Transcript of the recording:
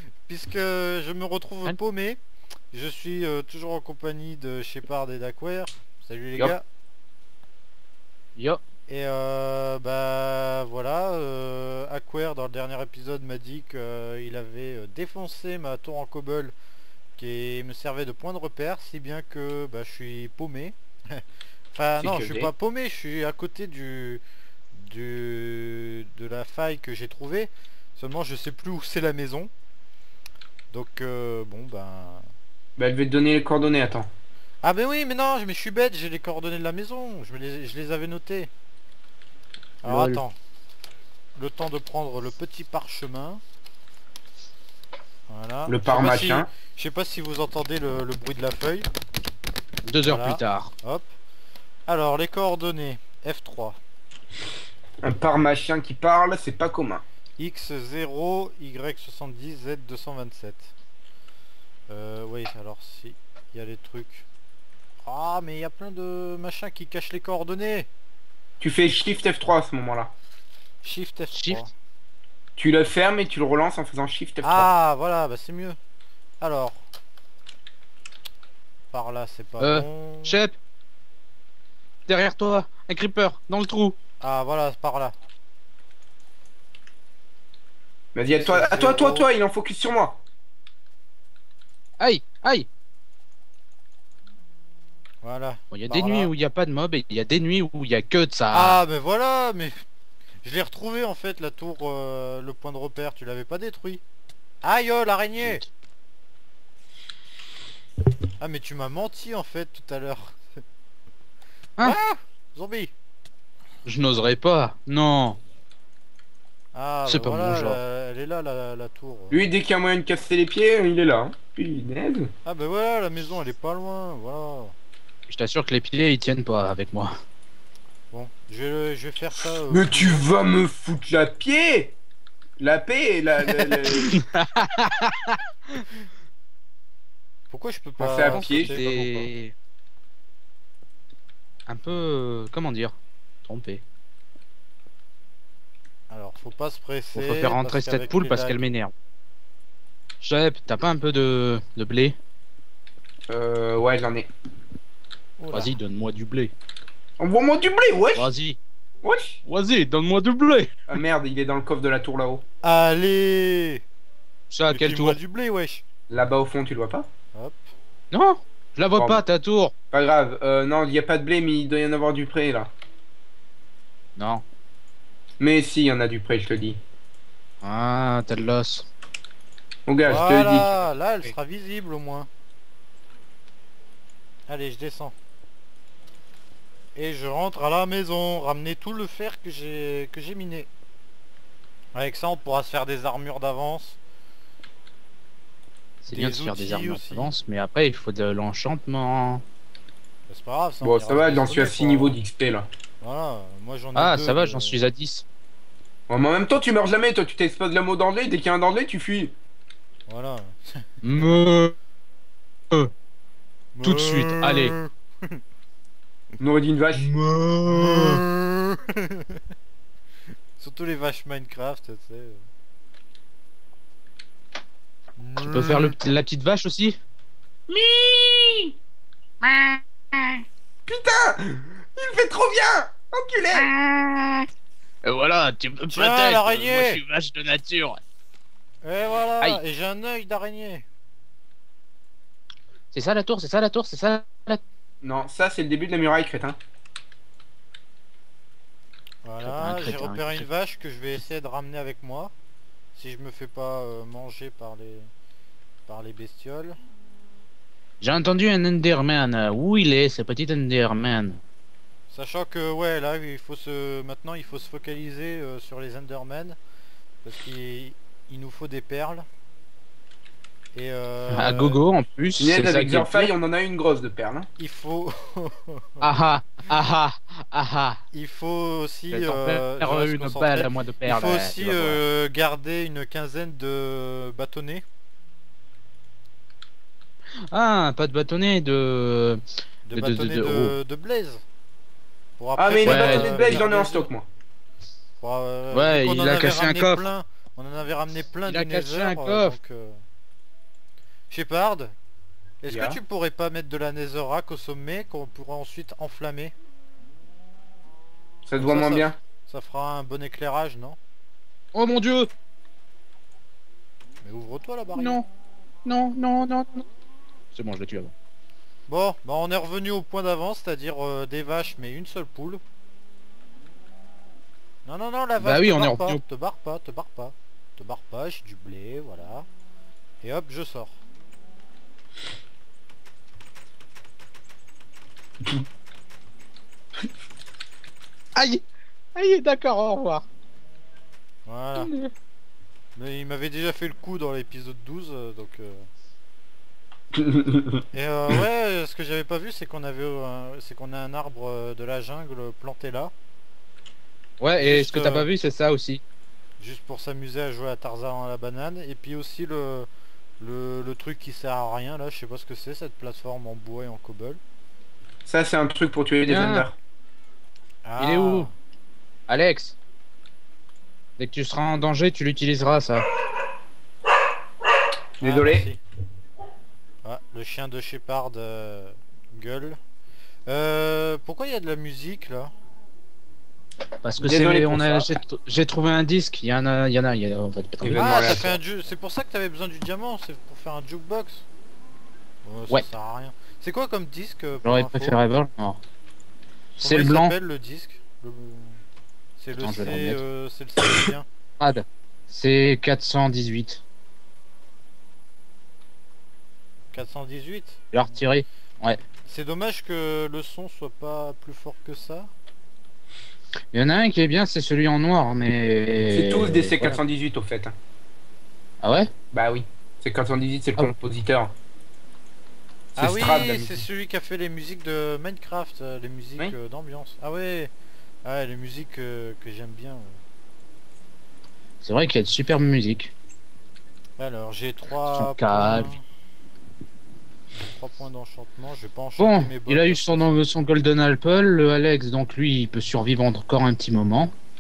puisque je me retrouve paumé je suis euh, toujours en compagnie de Shepard et d'Aquare salut les gars. Yo, et euh, bah voilà euh, dans le dernier épisode m'a dit qu'il avait euh, défoncé ma tour en cobble qui me servait de point de repère si bien que bah, je suis paumé enfin non je suis pas paumé je suis à côté du du de la faille que j'ai trouvé seulement je sais plus où c'est la maison donc euh, bon ben Bah, elle va te donner les coordonnées, attends. ah mais oui mais non mais je suis bête j'ai les coordonnées de la maison je, me les, je les avais notées alors Lol. attends le temps de prendre le petit parchemin voilà Le Je sais pas par-machin. si- je sais pas si vous entendez le, le bruit de la feuille deux heures Voilà. plus tard. hop alors les coordonnées F3 Un par-machin qui parle, c'est pas commun. X0, Y70, Z227. Euh, oui, alors si, il y a les trucs. Ah, mais il y a plein de machins qui cachent les coordonnées. Tu fais Shift F3 à ce moment-là. Shift F3. Shift. Tu le fermes et tu le relances en faisant Shift F3. Ah, voilà, bah c'est mieux. Alors. Par là, c'est pas Euh, bon. Shep Derrière toi, un creeper, dans le trou. Ah, voilà, par là. Vas-y, à toi, à toi, toi, toi, il en focus sur moi. Aïe, aïe Voilà. Bon, il y a des là. nuits où il n'y a pas de mob et il y a des nuits où il y a que de ça. Ah, mais voilà, mais... Je l'ai retrouvé en fait, la tour, euh, le point de repère. Tu l'avais pas détruit. Aïe, oh, l'araignée Ah mais tu m'as menti en fait tout à l'heure. Hein ah Zombie Je n'oserais pas. Non. Ah C'est bah pas mon genre. la- elle est là la, la tour. Lui, dès qu'il y a moyen de casser les pieds, il est là. hein. Ah bah voilà, la maison elle est pas loin, voilà. Je t'assure que les piliers ils tiennent pas avec moi. Bon, je vais, je vais faire ça. euh, Mais tu vas me foutre la pied La paix, la... la- la- Pourquoi je peux pas fait à sauter, pied. C'est un peu euh, comment dire trompé. Alors faut pas se presser. Bon, faut faire rentrer cette poule parce qu'elle m'énerve. Shep, t'as pas un peu de, de blé? Euh, ouais, j'en ai. Vas-y, donne-moi du blé. Envoie-moi du blé, wesh Vas-y, Wesh vas-y, donne-moi du blé. Ah merde, il est dans le coffre de la tour là-haut. Allez Ça, quel tour? du blé wesh Là-bas au fond, tu le vois pas? Non, je la vois pas ta tour. Pas grave. Euh, non, il y a pas de blé, mais il doit y en avoir du pré, là. Non. Mais si, il y en a du pré, je te le dis. Ah, t'as de l'os. Mon gars, je te le dis. Voilà, là elle sera visible au moins. Allez, je descends. Et je rentre à la maison, ramener tout le fer que j'ai que j'ai miné. Avec ça, on pourra se faire des armures d'avance. C'est bien de se faire des armes aussi. d'avance, mais après il faut de l'enchantement. Bah, C'est pas grave. ça, on Bon, ça va, j'en suis à débrouiller 6 pour- niveaux d'XP, là. Voilà, moi j'en ai Ah, deux ça va, j'en suis à 10. Ouais, mais en même temps, tu meurs jamais, toi, tu t'exposes le mot danger, dès qu'il y a un danger, tu fuis. Voilà. Me... Tout de suite, allez. On aurait dit une vache. Surtout les vaches Minecraft, tu sais. Tu peux faire le, la petite vache aussi Putain Il fait trop bien Enculé Et voilà, tu peux peut-être, l'araignée moi, je suis vache de nature. Et voilà, Aïe. et j'ai un œil d'araignée. C'est ça la tour, c'est ça la tour, c'est ça la... Non, ça, c'est le début de la muraille, crétin. Voilà, j'ai repéré une vache que je vais essayer de ramener avec moi. Si je me fais pas euh, manger par les par les bestioles. J'ai entendu un Enderman. Où il est, ce petit Enderman? Sachant que ouais là il faut se maintenant il faut se focaliser euh, sur les Endermen parce qu'il il nous faut des perles. Et euh, À gogo en plus. Ça avec pire. on en a une grosse de perles. hein. il faut Ah ah, ah ah, ah ah. il faut aussi euh, faire une balle à moi de il perles. faut ouais, aussi euh, garder une quinzaine de bâtonnets Ah, pas de bâtonnet, de... de De- de- bâtonnets de, de- de, blaze Pour Ah, mais une Ouais, bâtonnet de euh, belge, j'en ai en stock, moi. Pour, euh, Ouais, il en a avait caché un ramené coffre. plein, on en avait ramené plein Il a caché un coffre. donc, euh, Shepard, est-ce que tu pourrais pas mettre de la Netherrack au sommet qu'on pourra ensuite enflammer? Ça te voit Ça, moins ça- bien. Ça fera un bon éclairage, non? Oh mon dieu Mais ouvre-toi la barrière. Non Non, non, non, non. C'est bon, je l'ai tué avant. Bon, bah on est revenu au point d'avant, c'est-à-dire euh, des vaches mais une seule poule. Non, non, non, la vache, Bah oui, te on est barre pas, revenu te barre pas, te barre pas. Te barre pas, j'ai du blé, voilà. Et hop, je sors. Aïe Aïe, d'accord, au revoir. Voilà. Mais il m'avait déjà fait le coup dans l'épisode 12, euh, donc... euh, Et euh, ouais, ce que j'avais pas vu, c'est qu'on avait, euh, c'est qu'on a un arbre de la jungle planté là, Ouais, et Juste, ce que t'as euh, pas vu, c'est ça aussi. juste pour s'amuser à jouer à Tarzan à la banane. Et puis aussi le, le, le truc qui sert à rien là, je sais pas ce que c'est, cette plateforme en bois et en cobble. Ça, c'est un truc pour tuer des Ah. Ender. Il est Ah. où Alex Dès que tu seras en danger, tu l'utiliseras, ça. Désolé. Ah, merci. Ah, le chien de Shepard euh, gueule. Euh, pourquoi il y a de la musique là? Parce que c'est... on a... J'ai trouvé un disque, il y en a... Il y en a... Il y a... Il va- Ah, fait un ju- c'est pour ça que t'avais besoin du diamant, c'est pour faire un jukebox. Oh, ça Ouais. sert à rien. C'est quoi comme disque euh, pour J'aurais préféré voir non. C'est le il blanc. le disque? Le- C'est le C, euh, c'est le bien. C'est 418. 418 Je l'ai retiré. C'est dommage que le son soit pas plus fort que ça. Il y en a un qui est bien, c'est celui en noir, mais... C'est tous des Voilà. C418 au fait. Ah ouais? Bah oui. C418, c'est le Ah. compositeur. Ah oui, c'est celui qui a fait les musiques de Minecraft, euh, les musiques Oui. euh, d'ambiance. Ah ouais Ah les musiques euh, que j'aime bien. ouais. C'est vrai qu'il y a de superbes musiques. Alors j'ai trois points... calme. J'ai trois points d'enchantement, je vais pas enchanter Bon, mes il a eu son, son Golden Apple, le Alex, donc lui, il peut survivre encore un petit moment.